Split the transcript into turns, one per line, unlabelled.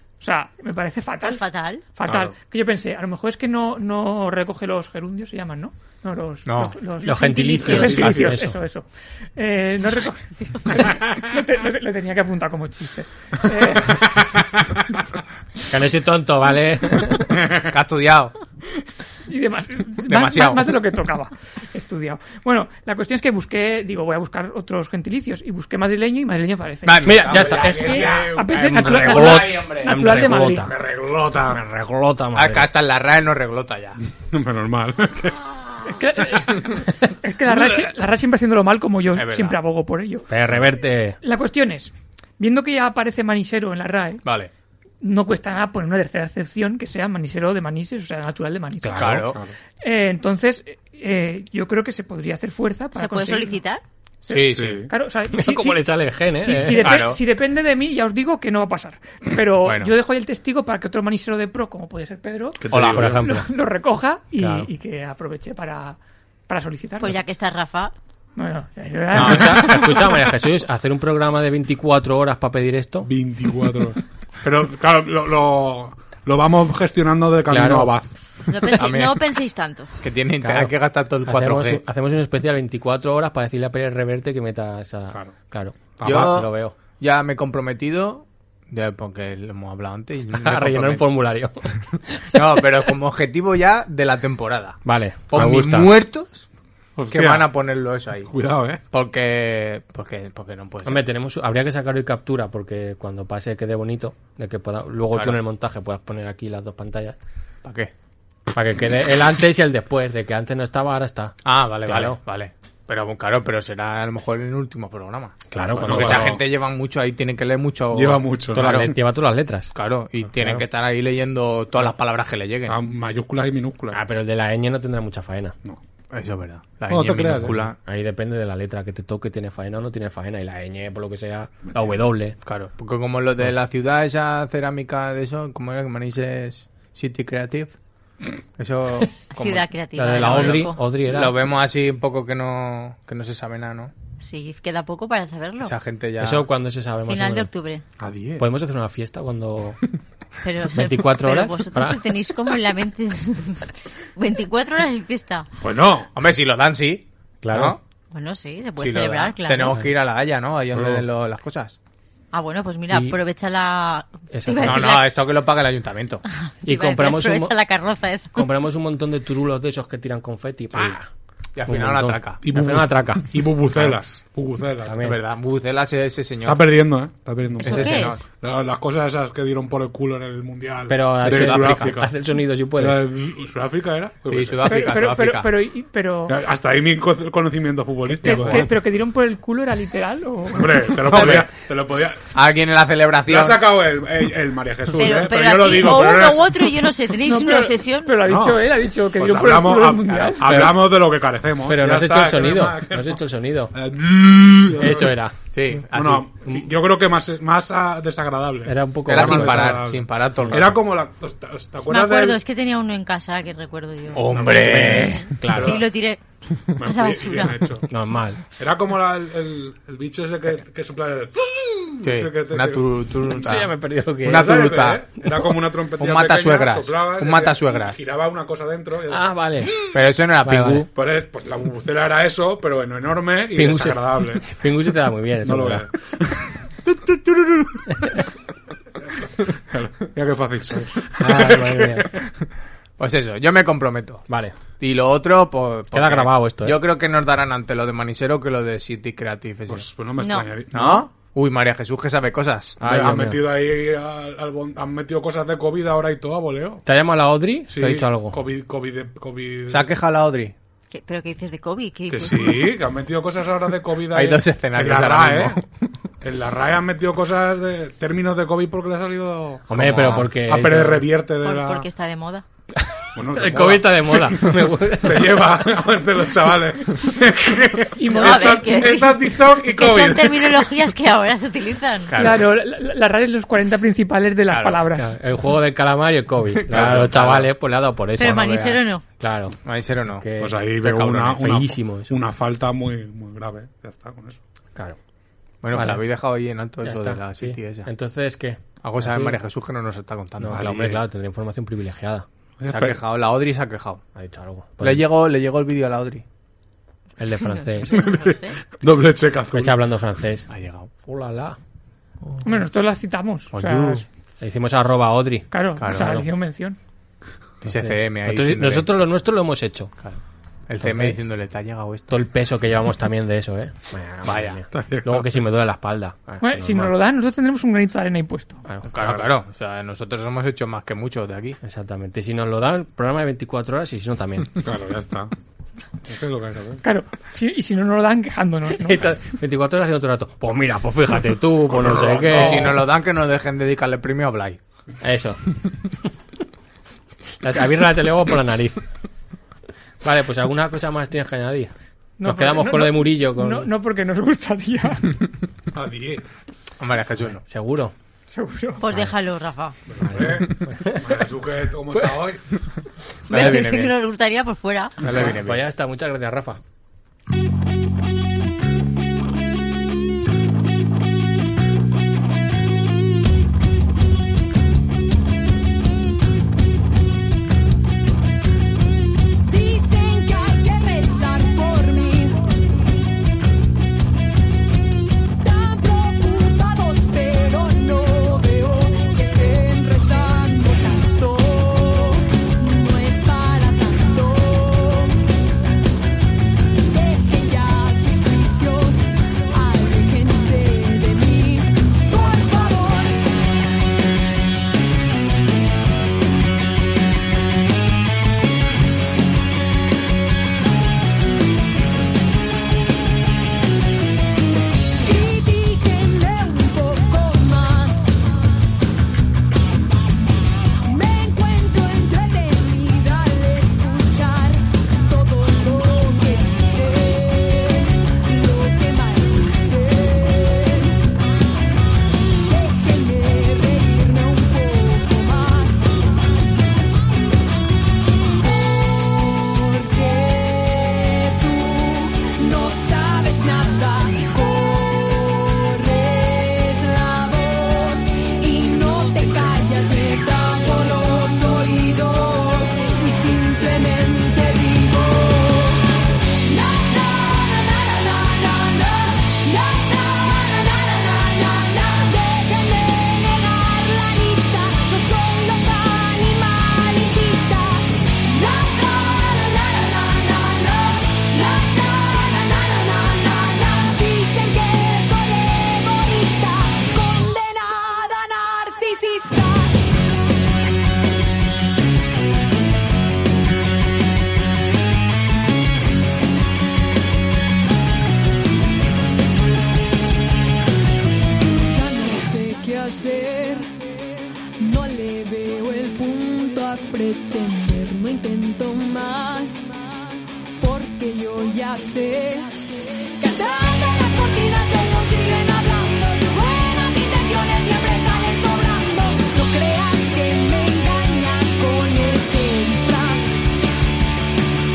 O sea, me parece fatal.
Es fatal.
Fatal.
Claro.
Que yo pensé, a lo mejor es que no, no recoge los gerundios, se llaman, ¿no? No, los,
No,
los, los-
Los gentilicios.
los gentilicios,
Eso.
eso, eso. Eh, no recoge. lo, te- lo te- lo tenía que apuntar como chiste. Eh,
Que no soy tonto, ¿vale?
Que ha estudiado.
y demás. Más-
Demasiado.
Más, más de lo que tocaba. He estudiado. Bueno, la cuestión es que busqué, digo, voy a buscar otros gentilicios y busqué madrileño y madrileño aparece. ah,
Vale,
Mira, ya está.
Es que
Em,
aparece
em,
natural,
rebota,
natural-
hombre.
natural de
Em,
Madrid.
rebota. Me
Reglota.
reglota, madre.
Acá está en la RAE, no reglota ya.
Pero normal.
Es que, es que la, RAE, si- la RAE siempre haciéndolo mal como yo
verdad.
siempre abogo por ello.
Pero reverte.
La cuestión es, viendo que ya aparece manisero en la RAE,
Vale.
no cuesta nada poner una tercera excepción que sea manisero de manises, o sea, natural de manises.
Claro.
Eh, entonces, eh, yo creo que se podría hacer fuerza para
¿Se puede
conseguirlo.
solicitar?
Sí,
Sí.
sí.
Claro, o sea,
Eso
sí,
como
sí.
le sale el gen, ¿eh?
Si,
Eh,
si depe-
claro.
si depende de mí, ya os digo que no va a pasar. Pero
Bueno.
yo dejo ahí el testigo para que otro manisero de pro, como puede ser Pedro,
¿Qué te
Hola,
digo
por
yo?
ejemplo.
lo, lo recoja y,
Claro.
y que aproveche para, para solicitarlo.
Pues ya que está Rafa,
Bueno,
No,
ya-
escucha, escucha, María Jesús, hacer un programa de 24 horas para pedir esto.
24. Pero claro, lo, lo, lo vamos gestionando de camino
Claro.
a Bath.
no penséis,
También.
no penséis tanto.
Que tiene
Claro.
hay que gastar todo el
Hacemos,
4G.
hacemos un especial 24 horas para decirle a Pérez Reverte que meta esa.
Claro.
Claro.
A
Yo-
Bath.
Lo veo.
Ya me he comprometido, ya, porque lo hemos hablado antes. y me
A rellenar un
comprometo.
formulario.
No, pero como objetivo ya de la temporada.
Vale,
Por
me
mis
gusta.
muertos
Hostia.
que van a ponerlo eso ahí.
Cuidado, eh.
Porque, porque, porque no puede ser.
Hombre, tenemos, habría que sacar hoy captura porque cuando pase quede bonito, de que pueda, luego
Claro.
tú en el montaje puedas poner aquí las dos pantallas
¿Para qué?
para que quede el antes y el después, de que antes no estaba, ahora está.
Ah, vale,
Claro.
vale, vale. Pero claro, pero será a lo mejor el último programa.
Claro,
Porque
cuando-
esa
cuando-
gente lleva mucho ahí, tiene que leer mucho.
Lleva mucho. ¿eh?
Todas las
Claro.
let- lleva todas las letras.
Claro, y tienen que estar ahí leyendo todas las palabras que le lleguen.
A mayúsculas y minúsculas.
Ah, pero el de la ñ no tendrá mucha faena.
Eso es verdad. La
No,
ñ
te creas, ¿eh?
minúscula.
Ahí depende de la letra que te toque, tiene faena o no tiene faena. Y la ñ, por lo que sea, la W.
Claro, porque como lo de la ciudad, esa cerámica de eso, como era que me dices City Creative, eso como-
Ciudad creativa.
La de la
Orozco.
Odri, Odri era.
lo vemos así un poco que no, que no se sabe nada, ¿no?
Sí, queda poco para saberlo.
Esa gente ya...
Eso cuando se sabe más o
Final de
menos.
octubre.
A 10.
¿Podemos hacer una fiesta cuando...?
Pero,
24
pero
horas
vosotros
para-
tenéis como en la mente 24 horas en fiesta.
Pues no.
Hombre, si lo dan, sí.
Claro.
Bueno, sí, se
¿No?
puede
Si lo dan.
celebrar, claro.
Tenemos que ir a La Haya, ¿no? Ahí donde
Claro.
den lo- las cosas.
Ah, bueno, pues mira,
Y-
aprovecha la...
Exacto.
te iba a
No,
decir
no,
eh,
la-
esto que lo paga el ayuntamiento.
te iba a
Y
decir,
compramos un, mo-
Aprovecha la carroza esa.
compramos un montón de turulos de esos que tiran confeti. ¡pah!
Y al
Un
final una
montón.
atraca.
Y al final una atraca.
Y bubucelas. Bubucelas.
Es verdad, bucelas ese señor.
Está perdiendo, eh. Está perdiendo.
¿Eso
ese
qué
señor.
es?
La- Las cosas esas que dieron por el culo en el mundial.
Pero haz
de
el-
Sudáfrica.
haz el sonido si
Era
puedes.
de Sudáfrica era? Yo qué
Pues Sí,
sé.
Sudáfrica,
pero, pero,
Sudáfrica.
pero, y- pero-
Hasta ahí mi co- conocimiento
que,
futbolístico.
que-
¿eh?
pero que dieron por el culo era literal o
Hombre, te lo
Hombre.
podía. Te lo podía.
Alguien en la
Lo ha
celebración...
sacado el, el- el María Jesús,
Pero,
¿eh?
pero,
Pero yo lo
aquí,
digo.
o
pero
uno
eres-
u otro, yo no sé, tenéis
No,
una
pero-
obsesión.
pero lo ha dicho
No.
él ha dicho que
Pues
dieron por el
hablamos,
culo del
hab-
mundial
hablamos de lo que carecemos.
Pero no
Ya
has hecho
está,
el
que
sonido.
más, que
No has
más.
hecho el sonido.
Eh,
Eso era.
Sí, así.
Bueno, yo creo que más, más ah, desagradable.
Era un poco...
Era
Programa
sin parar,
desagradable.
sin parar todo el rato.
Era como la. ¿os- os- ¿Te
Me
acuerdas
acuerdo,
del-
es que tenía uno en casa que recuerdo yo.
Eh,
¡Hombre!
Claro.
Sí, lo tiré.
Bueno,
la
bien-
basura.
bien hecho.
Normal.
Era como la- el, el, el bicho ese que, que sopla el-
Sí,
ese que te-
una
que-
tur-
Sí,
turuta.
ya me he perdido lo que...
Una
era.
¿sabes,
turuta.
eh? Era como una trompetilla
Un matasuegras,
pequeña, soplabas,
un
eh,
matasuegras.
y Giraba una cosa dentro. y-
Ah, vale.
Pero eso no era
Vale,
Pingu.
vale.
Pues, es- pues la bubucela era eso, pero en enorme y
Pingu se-
desagradable.
Pingu se te da muy bien. Eso
No lo
es
veo.
verdad.
Mira qué fácil soy.
Ay, Ah, madre mía.
Pues eso, yo me comprometo.
Vale.
Y lo otro, pues.
Queda
porque
grabado esto, ¿eh?
Yo creo que nos darán antes lo de Manisero que lo de City Creative. ese.
Pues, pues no Ah. me
No.
extrañaría.
¿No? Uy, María Jesús, que sabe cosas.
Ay, Dios
han
mío.
metido ahí al- al bon- han metido cosas de COVID ahora y todo a voleo.
¿Te ha llamado la Audrey? ¿Te ha dicho algo?
COVID, COVID, COVID.
¿Se ha quejado la Audrey?
¿Qué- ¿Pero qué dices de COVID? ¿Qué
Que
dices?
sí, que han metido cosas ahora de COVID.
Hay
ahí.
dos escenarios
en la
ahora
RAE. ¿eh?
mismo.
En la RAE han metido cosas de términos de COVID porque le ha salido
Hombre,
¿Cómo?
Ah,
pero porque...
a Pérez
ella-
Revierte de
Por-
la...
Porque está de moda.
Bueno, de
El
moda.
COVID está de moda. Me gusta.
Se lleva de los chavales.
Y
No,
moda-
a ver, quiero decir-
Está TikTok y
Que son
COVID.
terminologías que ahora se utilizan.
Claro.
Claro, la, la- la radio es los 40 principales de las palabras.
Claro, El juego del calamar y el COVID. Claro,
Claro,
los chavales, pues le ha dado por eso.
Pero
¿no?
Manicero no.
Claro.
Manicero no.
Que-
Pues ahí
Eh, qué
veo
cabrones,
una, una,
Feísimo eso.
una falta muy, muy grave. Ya está con eso.
Claro.
Bueno, que
Vale.
lo habéis dejado ahí en alto
Ya
eso
está,
de la
sí.
City esa.
Entonces, ¿qué?
Algo sabe
Así-
María Jesús que no nos está contando.
No,
Vale.
el hombre, claro, tendría información privilegiada.
Se ha quejado, la Audrey se ha quejado.
Ha dicho algo.
Le llegó, le llegó el vídeo a la Audrey.
El de francés.
No lo sé.
Doble cheque
Fecha
azul.
Pues hablando francés.
Ha llegado.
Hola, la.
Hombre, nosotros las citamos. O sea,
Oyu.
es-
Le hicimos arroba Audrey.
claro,
uh. Claro,
o sea,
claro.
le hicimos mención.
Ese CM ahí.
Nosotros,
diciéndole-
nosotros lo nuestro lo hemos hecho.
Claro. El CM
Entonces-
diciéndole, te ha llegado esto.
Todo el peso que llevamos también de eso, ¿eh? Vaya. madre mía. Luego que si me duele la espalda. Ah,
Bueno, si nos lo dan, nosotros tendremos un granito de arena impuesto.
Claro,
Claro, claro. O sea, nosotros hemos hecho más que muchos de aquí.
Exactamente. Si nos lo dan, programa de 24 horas y si no, también.
Claro, ya está. Es que es lo que hay que hacer.
Claro, si- y si no nos lo dan, quejándonos. ¿no?
Estás 24 horas haciendo otro rato. Pues mira, pues fíjate tú, pues no sé
Que
qué.
si nos lo dan, que nos dejen dedicarle premio a Blay.
Eso. Las- A birra la luego por la nariz. Vale, pues alguna cosa más tienes que añadir.
No,
Nos quedamos
no,
con
no,
lo de Murillo. Con...
No, no porque nos gustaría,
A 10.
María Jesús no.
Seguro.
seguro.
Pues déjalo, Rafa.
¿Cómo está hoy?
Vale,
Me
viene
dicen que
bien.
nos gustaría, pues fuera.
No le viene
Pues
bien.
ya está. Muchas gracias, Rafa.
Dicen que hay que rezar por mí. Tan preocupados, pero no veo que estén rezando tanto. No es para tanto. Dejen ya sus vicios, aléjense de mí, por favor. Critíquenle un poco más. Me encuentro entretenida al escuchar todo lo que dicen, lo que maldicen. Déjenme reírme un poco más. Porque tú no sabes nada, corres la voz y no te callas, me tapo los oídos y simplemente digo na na na na na na na na na na na na déjame negar la lista, no soy loca ni malinchista na na na na na na na na na na na na na dicen que soy egoísta, condenada narcisista Ya no sé qué hacer, no le veo el punto a pretender, no intento más, porque yo ya sé que atrás de las cortinas ellos siguen hablando, sus buenas intenciones siempre salen sobrando, no creas que me engañas con ese disfraz,